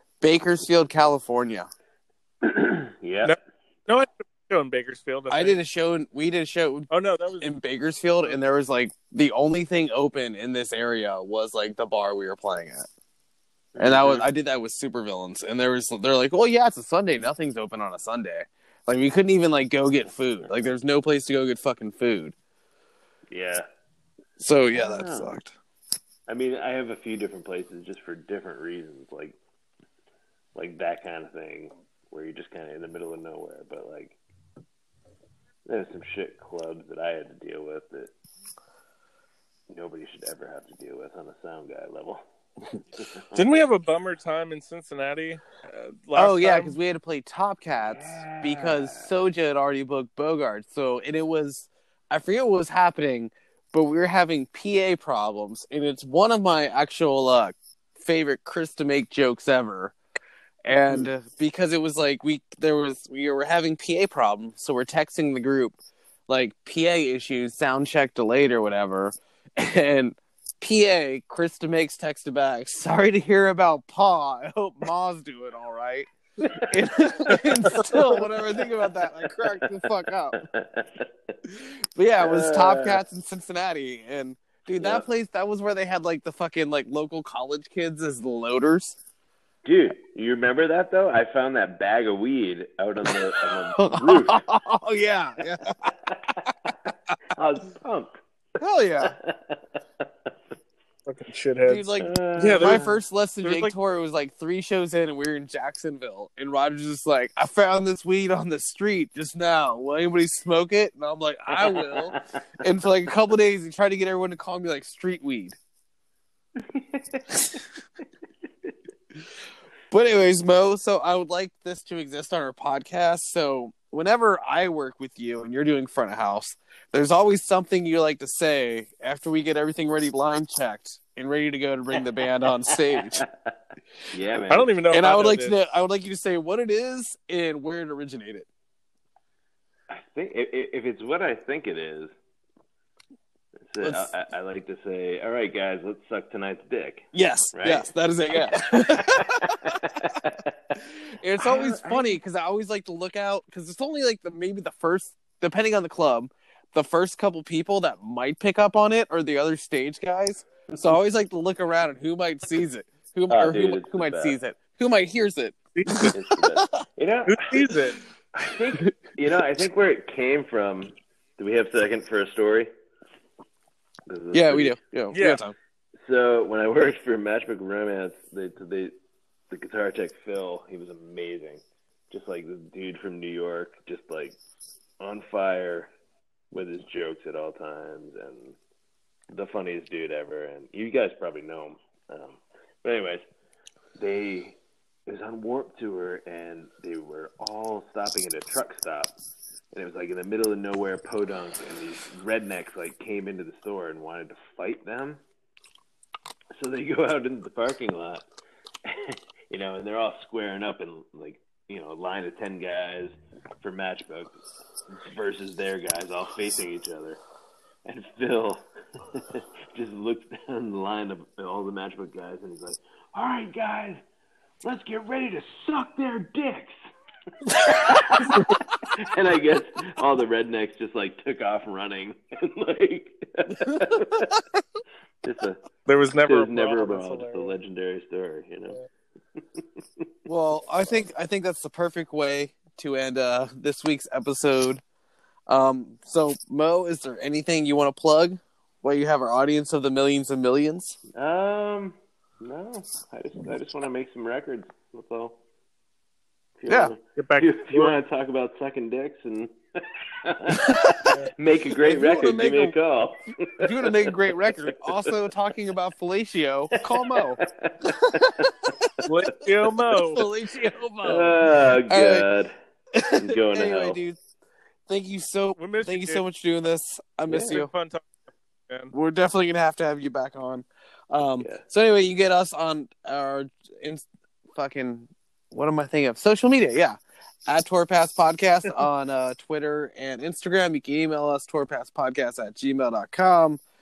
Bakersfield, California. yeah. No. No, I did a show in Bakersfield. I think. did a show. In, we did a show Oh no, that was in Bakersfield, and there was like the only thing open in this area was like the bar we were playing at. And that was I did that with supervillains, and there was they're like, well, yeah, it's a Sunday, nothing's open on a Sunday. Like we couldn't even like go get food. Like there's no place to go get fucking food. Yeah. So yeah, that Oh. sucked. I mean, I have a few different places just for different reasons, like like that kind of thing, where you're just kind of in the middle of nowhere. But like, there's some shit clubs that I had to deal with that nobody should ever have to deal with on a sound guy level. Didn't we have a bummer time in Cincinnati? Uh, last oh yeah, because we had to play Top Cats Yeah. because Soja had already booked Bogart. So and it was I forget what was happening, but we were having PA problems, and it's one of my actual uh, favorite Chris DeMakes jokes ever. And uh, because it was like we there was we were having PA problems, so we're texting the group like PA issues, sound check delayed or whatever, and. PA, Chris DeMakes texted back. Sorry to hear about Pa. I hope Ma's doing all right. and, and still, whenever I think about that, I crack the fuck up. But yeah, it was Top Uh. Cats in Cincinnati, and dude, that Yeah. place that was where they had like the fucking like local college kids as the loaders. Dude, you remember that though? I found that bag of weed out on the, on the roof. oh yeah, yeah, I was pumped. hell yeah, fucking shitheads. dude. Like Uh, Yeah, my there's- first lesson there's, Jake like- tour was like three shows in, and we were in Jacksonville, and Roger's just like, "I found this weed on the street just now. Will anybody smoke it?" And I'm like, "I will." and for like a couple days, he tried to get everyone to call me like street weed. But anyways, Mo, so I would like this to exist on our podcast. So whenever I work with you and you're doing front of house, there's always something you like to say after we get everything ready, line checked, and ready to go to bring the band on stage. yeah, man. I don't even know. and I would like this. to know, I would like you to say what it is and where it originated. I think if, if it's what I think it is, it's I, I like to say, "All right, guys, let's suck tonight's dick." Yes, Right. yes, that is it. Yeah. It's always funny because I always like to look out because it's only like the maybe the first, depending on the club, the first couple people that might pick up on it are the other stage guys. So I always like to look around and who might sees it, who Oh, or dude, who, who might best. sees it, who might hears it. It's the best. you know, Who sees it? I think you know. I think where it came from. Do we have a second for a story? This is Yeah, we do. pretty- Yeah, we Yeah. So when I worked for Matchbook Romance, they, they the guitar tech Phil, he was amazing. Just like this dude from New York, just like on fire with his jokes at all times, and the funniest dude ever. And you guys probably know him. Um, but anyways, they it was on Warped Tour, and they were all stopping at a truck stop. And it was like in the middle of nowhere, podunk, and these rednecks like came into the store and wanted to fight them. So they go out into the parking lot, you know, and they're all squaring up in like you know a line of ten guys for matchbook versus their guys, all facing each other. And Phil just looks down the line of all the matchbook guys, and he's like, "All right, guys, let's get ready to suck their dicks." and I guess all the rednecks just like took off running and like just a There was never never a never a brawl. That's just a legendary story, you know. Well, I think I think that's the perfect way to end uh, this week's episode. Um, so Mo, is there anything you want to plug? While you have our audience of the millions and millions. Um, no, I just I just want to make some records. That's all. If Yeah. wanna- Get back if to you, want to talk about sucking dicks and make a great If record, make give me a- a call. If you want to make a great record, also talking about fellatio, call Mo. Fellatio Mo. fellatio Mo. oh god, I'm going to hell. dude, thank you so thank you you, so much for doing this. I miss It's you. fun talking, man. We're definitely gonna have to have you back on. Um, Yeah. So anyway, you get us on our in, fucking what am I thinking of? Social media, yeah. At Tourpass Podcast on uh, Twitter and Instagram. You can email us tourpasspodcast at gmail.com.